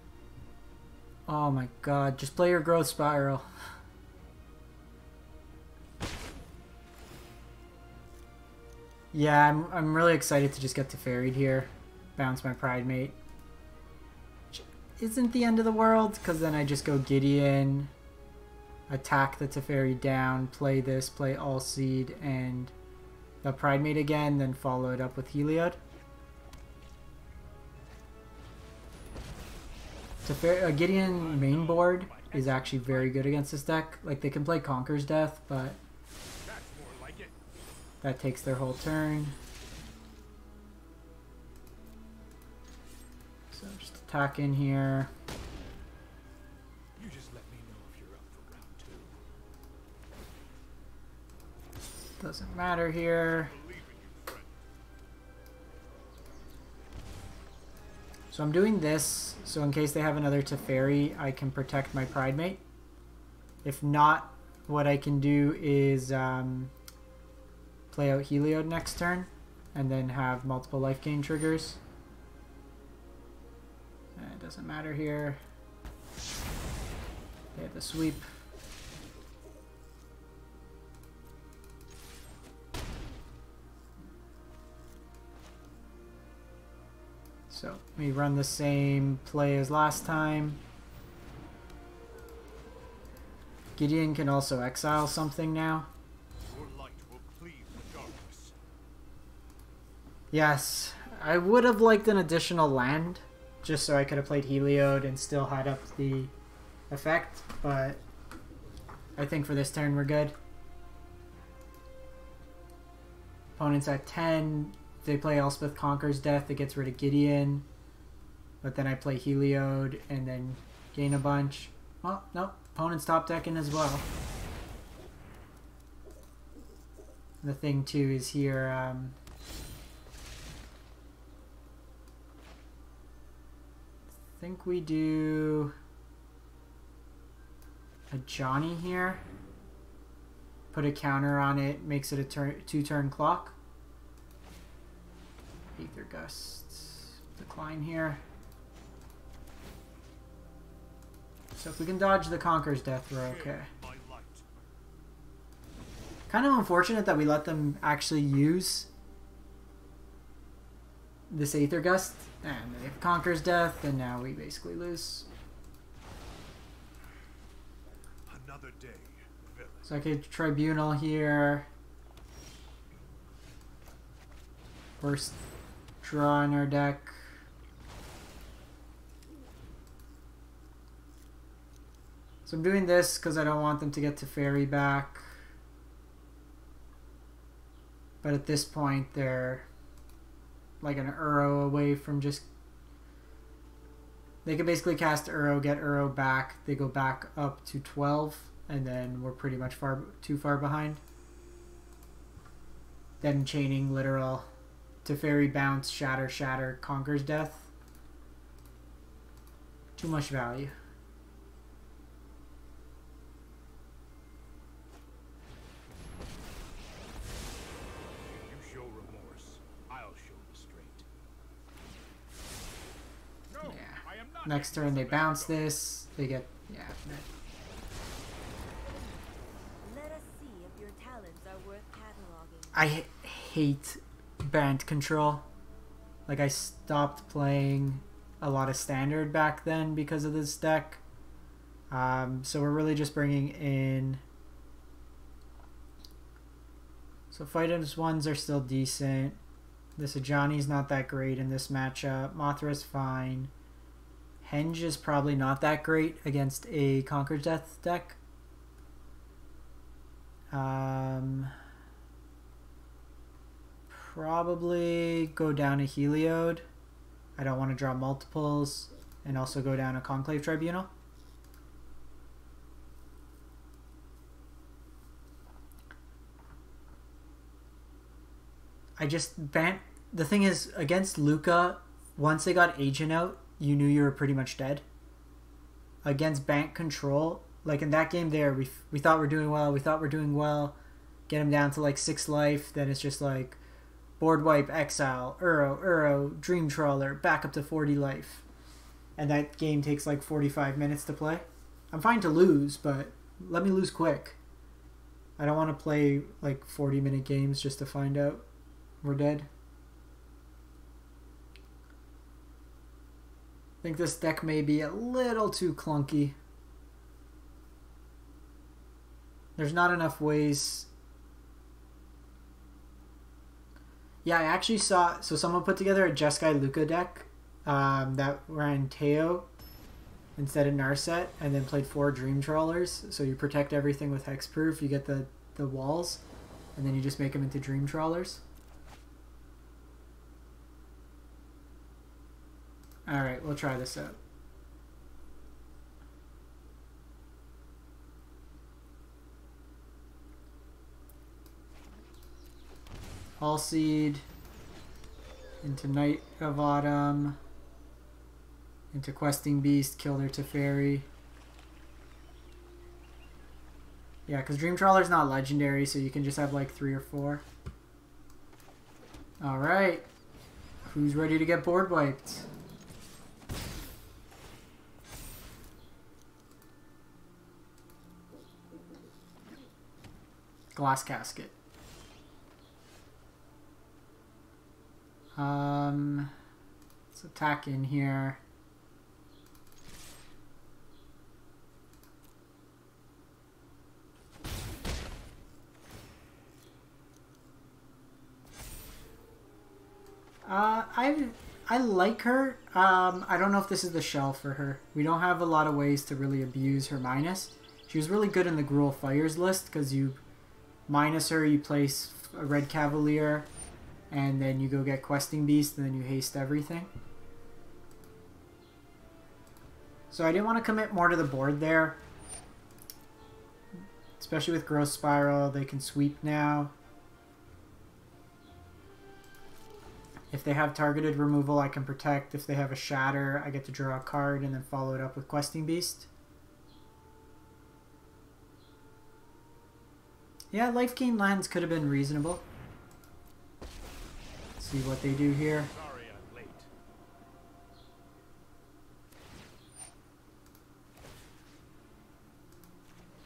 Oh my god, just play your growth spiral. Yeah, I'm, I'm really excited to just get Teferied here. Bounce my Pridemate. Which isn't the end of the world, because then I just go Gideon, attack the Teferi down, play this, play All Seed, and the Pridemate again, then follow it up with Heliod. Teferi, uh, Gideon main board is actually very good against this deck. Like, they can play Conquers Death, but That's more like it. that takes their whole turn. So just attack in here. You just let me know if you're up for round two. Doesn't matter here. So I'm doing this, so in case they have another Teferi, I can protect my Pridemate. If not, what I can do is um, play out Heliod next turn, and then have multiple life gain triggers. Uh, It doesn't matter here. They have the sweep. We run the same play as last time. Gideon can also exile something now. Your light will cleave the darkness. Yes, I would have liked an additional land, just so I could have played Heliod and still had up the effect, but I think for this turn we're good. Opponent's at 10, they play Elspeth Conquers Death, it gets rid of Gideon, but then I play Heliod and then gain a bunch. Well, nope, opponent's top decking as well. The thing too is here, um, think we do a Johnny here. Put a counter on it, makes it a turn two turn clock. Aether Gust. Decline here. So if we can dodge the Conqueror's Death, we're okay. Share my light. Kind of unfortunate that we let them actually use this Aether Gust. And they have Conqueror's Death, and now we basically lose. Another day, villain. So I could Tribunal here. First draw in our deck. So I'm doing this because I don't want them to get Teferi back. But at this point, they're like an Uro away from just. They can basically cast Uro, get Uro back. They go back up to 12, and then we're pretty much far too far behind. Then chaining literal Teferi bounce, shatter, shatter, conquers death. Too much value. Next turn they bounce this. They get yeah. Let us see if your talents are worth cataloging. I hate Bant control. Like I stopped playing a lot of standard back then because of this deck. Um, so we're really just bringing in. So Fighters ones are still decent. This Ajani's not that great in this matchup. Mothra's fine. Henge is probably not that great against a Conquers Death deck. Um, probably go down a Heliod. I don't want to draw multiples. And also go down a Conclave Tribunal. I just ban. The thing is, against Lukka, once they got Agent out, you knew you were pretty much dead. Against Bant Control, like in that game there, we we thought we're doing well. We thought we're doing well. Get him down to like six life. Then it's just like board wipe, exile, Uro, Uro, Dream Trawler, back up to forty life, and that game takes like forty five minutes to play. I'm fine to lose, but let me lose quick. I don't want to play like forty minute games just to find out we're dead. Think this deck may be a little too clunky. There's not enough ways. Yeah, I actually saw. So someone put together a Jeskai Lukka deck um, that ran Teo instead of Narset, and then played four Dream Trawlers. So you protect everything with Hexproof. You get the the walls, and then you just make them into Dream Trawlers. Alright, we'll try this out. All Seed into Knight of Autumn into Questing Beast, kill their Teferi. Yeah, because Dream Trawler's not legendary, so you can just have like three or four. Alright. Who's ready to get board wiped? Glass casket. Um, let's attack in here. Uh, I I like her. Um, I don't know if this is the shell for her. We don't have a lot of ways to really abuse her minus. She was really good in the Gruul Fires list because you minus her, you place a Red Cavalier, and then you go get Questing Beast, and then you haste everything. So I didn't want to commit more to the board there. Especially with Growth Spiral, they can sweep now. If they have targeted removal, I can protect. If they have a Shatter, I get to draw a card and then follow it up with Questing Beast. Yeah, life gain lands could have been reasonable. Let's see what they do here. Sorry I'm late.